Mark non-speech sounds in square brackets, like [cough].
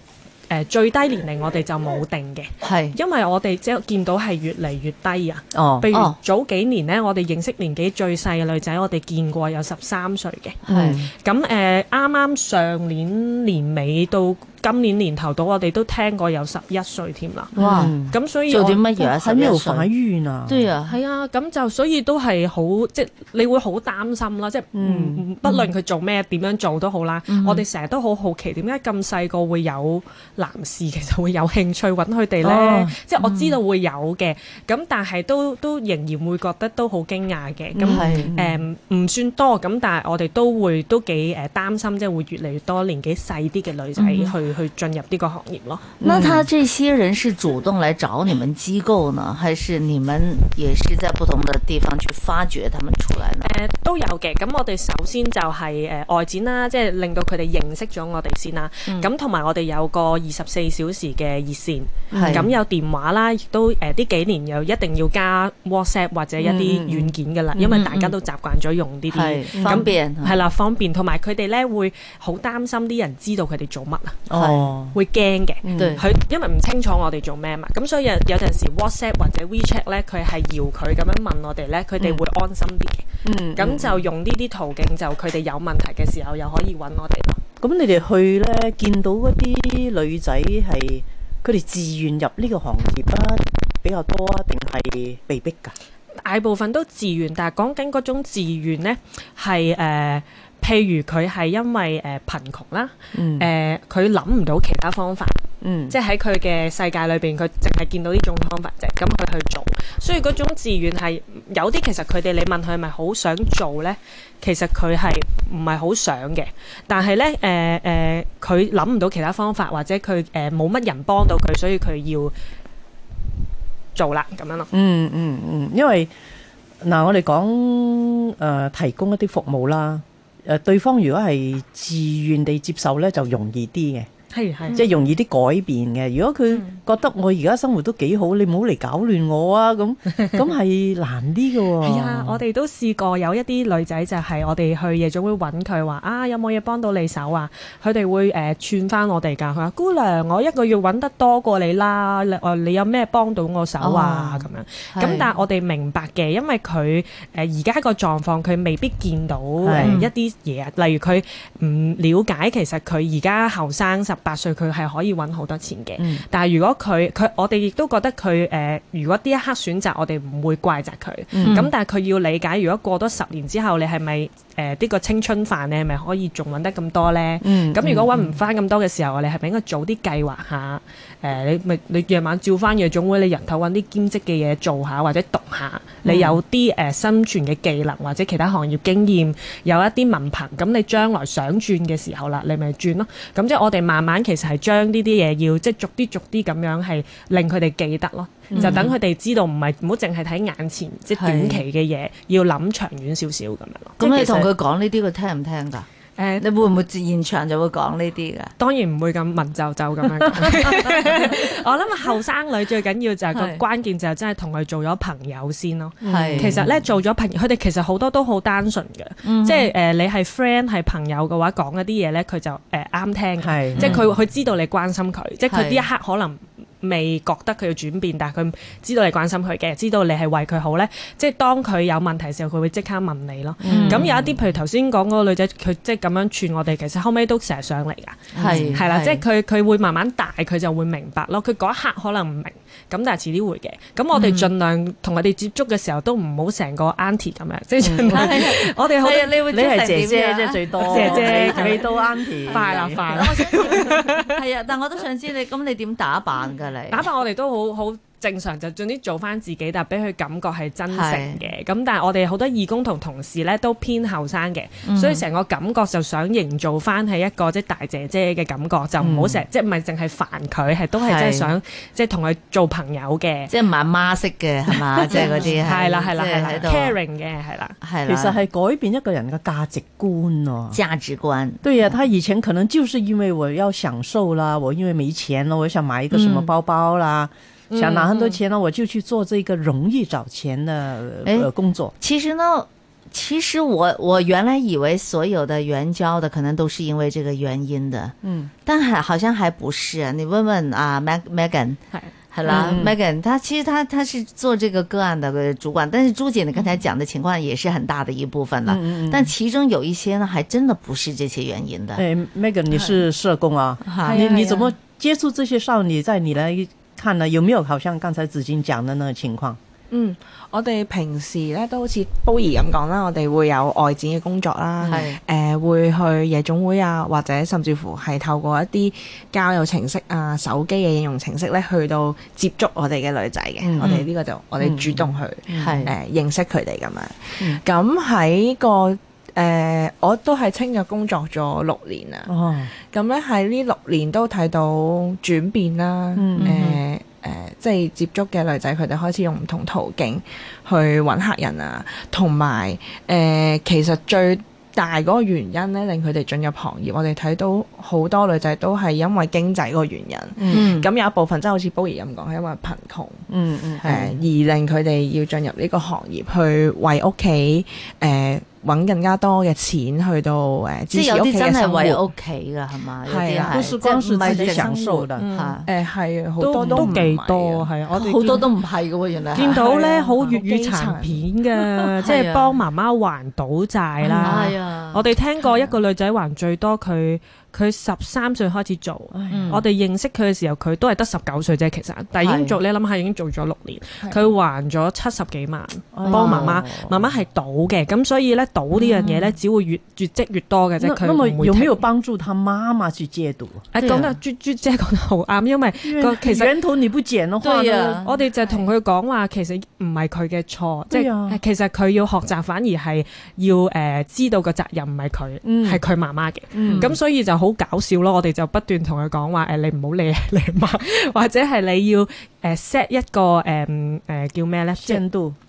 誒最低年齡我哋就冇定嘅，係因為我哋即係見到係越嚟越低啊。哦譬如哦早幾年咧，我哋認識年紀最細嘅女仔，我哋見過有十三歲嘅。係咁誒啱啱上年年尾到今年年頭到，我哋都聽過有十一歲添啦。哇，咁所以做我啲？乜嘢啊？還十沒有一發歲，育呢，對啊，係啊，咁就所以都係好，即係你會好擔心啦，即係唔不論佢做咩點樣做都好啦。我哋成日都好好奇，點解咁細個會有男士其實會有興趣揾佢哋咧哦？即係我知道會有嘅，咁但係都都仍然會覺得都好驚訝嘅。咁嗯係誒唔算多咁，但係我哋都會都幾誒擔心，即係會越嚟越多年紀細啲嘅女仔去、去進入呢個行業咯。那他這些人是主動來找你們機構呢，還是你們也是在不同的地方去发掘他們出來呢？誒、呃都有嘅，咁我哋首先就係、誒、外展啦，即係令到佢哋認識咗我哋先啦。嗯咁同埋我哋有個二十四小時嘅熱線，係咁有電話啦，亦都誒呃呢、幾年又一定要加 WhatsApp 或者一嗯啲軟件噶啦，因為大家都習慣咗用呢啲係，方便啊係啦方便，同埋佢哋咧會好擔心啲人知道佢哋做乜啊。哦，會驚嘅，對佢因為唔清楚我哋做咩嘛，咁所以有有陣時 WhatsApp 或者 WeChat 咧，佢係搖佢咁樣問我哋咧，佢哋會安心啲嘅。嗯咁、就用呢啲途徑，就佢哋有問題嘅時候又可以揾我哋咯。咁你哋去咧見到嗰啲女仔係佢哋自願入呢個行業啊比較多啊，定係被逼㗎？大部分都自願，但係講緊嗰種自願呢，係誒、呃嗯呃譬如佢係因為誒、呃、貧窮啦，誒佢諗唔到其他方法，嗯即係喺佢嘅世界裏邊，佢淨係見到呢種方法啫，咁佢去做。所以嗰種自願係有啲，其實佢哋你問佢係咪好想做呢？其實佢係唔係好想嘅，但係呢，誒、誒，佢諗唔到其他方法，或者佢誒冇乜人幫到佢，所以佢要做啦咁樣咯。嗯嗯嗯，因為嗱、我哋講誒提供一啲服務啦，誒、對方如果係自願地接受咧，就容易啲嘅。係係即係容易啲改變嘅。如果佢覺得我而家生活都幾好，你唔好嚟搞亂我啊！ [laughs] 咁咁係難啲嘅哦喎。係啊，我哋都試過有一啲女仔就係我哋去夜總會揾佢話啊，有冇嘢幫到你手啊？佢哋會誒、呃串翻我哋㗎。佢話姑娘，我一個月揾得多過你啦，你呃你有咩幫到我手啊？哦咁、樣。咁係但係我哋明白嘅，因為佢呃誒而家個狀況，佢未必見到誒、呃係一啲嘢，例如佢唔了解其實佢而家後生十八歲，佢係可以揾好多錢嘅。嗯但係如果佢佢我哋亦都覺得佢誒、呃如果呢一刻選擇，我哋唔會怪責佢。嗯咁、但係佢要理解，如果過多十年之後，你係咪誒呢個青春飯，你係咪可以仲揾得咁多呢？嗯咁、如果揾唔翻咁多嘅時候，你係咪應該早啲計劃下？誒、你咪你夜晚照翻夜總會，你人頭揾啲兼職嘅嘢做下，或者讀下，你有啲誒、呃生存嘅技能或者其他行業經驗，有一啲文憑，咁你將來想轉嘅時候啦，你咪轉咯。咁即係我哋慢慢其實係將呢啲嘢要即係逐啲逐啲咁樣係令佢哋記得咯，就等佢哋知道唔係唔好淨係睇眼前即係短期嘅嘢，要諗長遠少少咁樣咯。咁你同誒佢講呢啲，佢聽唔聽㗎？、呃你會唔會現場就會講呢啲㗎？當然唔會咁文就就咁樣講。我諗後生女最緊要就係係個關鍵就係真係同佢做咗朋友先咯。係嗯其實咧做咗朋友，佢哋其實好多都好單純嘅，即係誒、呃你係 friend 係朋友嘅話，講一啲嘢咧佢就誒啱聽嘅，係即係佢佢知道你關心佢，即係佢嗯係呢一刻可能。未覺得佢要轉變，但係佢知道你關心佢嘅，知道你係為佢好咧。即係當佢有問題嘅時候，佢會即刻問你咯。嗯咁、有一啲譬如頭先講嗰個女仔，佢即係咁樣串我哋，其實後尾都成日上嚟㗎。係係啦，即係佢佢會慢慢大，佢就會明白咯。佢嗰一刻可能唔明，咁但係遲啲會嘅。咁我嗯哋盡量同佢哋接觸嘅時候，都唔好成個 auntie 咁樣，即係盡量我哋好嗯係啊你會你係姐即姐啫，最啊多姐姐你你都 auntie 快啦快啦，係啊，但我都想知你咁你點打扮㗎你？打扮我哋都好 [laughs] 好。正常就總之做翻自己，但係俾佢感覺係真誠嘅。咁但係我哋好多義工同同事咧都偏後生嘅，嗯所以成個感覺就想營造翻係一個即係大姐姐嘅感覺，就唔好成日即係唔係淨係煩佢，係都係真係嗯係想即係同佢做朋友嘅。即係唔係媽式嘅係嘛？ [laughs] 即係嗰啲係嗯啦係啦即係係啦喺度，caring 嘅係啦，係其啦，實係改變一個人嘅價值觀啊。價值觀。對呀、他以前可能就是因為我要享受啦，我因為沒錢了，我想买一个什么包包啦，想拿很多钱了，我就去做这个容易找钱的哎呃工作。其實呢，其實我我原來以為所有的援交的可能都是因為這個原因的，嗯，但係好像還不是。你問問啊，Meg Megan。係好啦、嗯 m e g a n 她其實她她是做這個個案的呃主管，但是朱姐呢剛嗯才講的情況也是很大的一部啊分了，但其中有一些呢，還真的不是這些原因的。哎，Megan，你是社工啊？哈你哎呀你怎么接触这些少女？在你来看呢，有没有好像刚才子金讲的那个情况？嗯，我哋平時咧都好似煲兒咁講啦，我哋會有外展嘅工作啦，係誒、會去夜總會啊，或者甚至乎係透過一啲交友程式啊、手機嘅應用程式咧，去到接觸我哋嘅女仔嘅，嗯我哋呢個就我哋主動去誒、係認識佢哋咁樣。咁喺、個誒、我都係清約工作咗六年啦。哦，咁咧喺呢六年都睇到轉變啦，誒誒、嗯呃即係接觸嘅女仔，佢哋開始用唔同途徑去揾客人啊，同埋誒其實最大嗰個原因咧，令佢哋進入行業，我哋睇到好多女仔都係因為經濟嗰個原因，嗯咁、有一部分真係好似 Bowie 咁講，係因為貧窮。嗯嗯，誒、而令佢哋要進入呢個行業，去為屋企誒揾更加多嘅錢，去到誒、支即持係有屋企啲真嘅係生活。為屋企㗎係嘛？有係啲啊係不是光即係是唔係自己淨享生受的，嗯活嚇誒呃係好都多都唔幾係啊多係我哋好多都唔係㗎喎，原來嗯見到咧係啊好粵語好殘 [laughs] 基片嘅，即係啊係幫媽媽還賭債啦。係啊，我哋聽過一個女仔還最多佢。佢十三歲開始做，嗯我哋認識佢嘅時候，佢都係得十九歲啫，其實，但係已經做，你諗下已經做咗六年，佢還咗七十幾萬哦幫媽媽，媽媽係賭嘅，咁所以咧賭呢樣嘢咧，只會越越積越多嘅啫，那佢那唔么會停有没有幫助他媽媽去戒毒？誒講得豬豬姐講得好啱，因為個其實源頭你不剪的話對呢，呀，我哋就同佢講話，其實唔係佢嘅錯，即對啊係其實佢要學習，反而係要誒、呃知道個責任唔係佢，嗯係佢媽媽嘅。嗯咁、所以就好搞笑咯，我哋就不斷同佢講話誒，你唔好理 [laughs] 你 [laughs] 媽，或者係你要誒呃 set、一個誒誒、嗯呃叫咩咧？即係限度，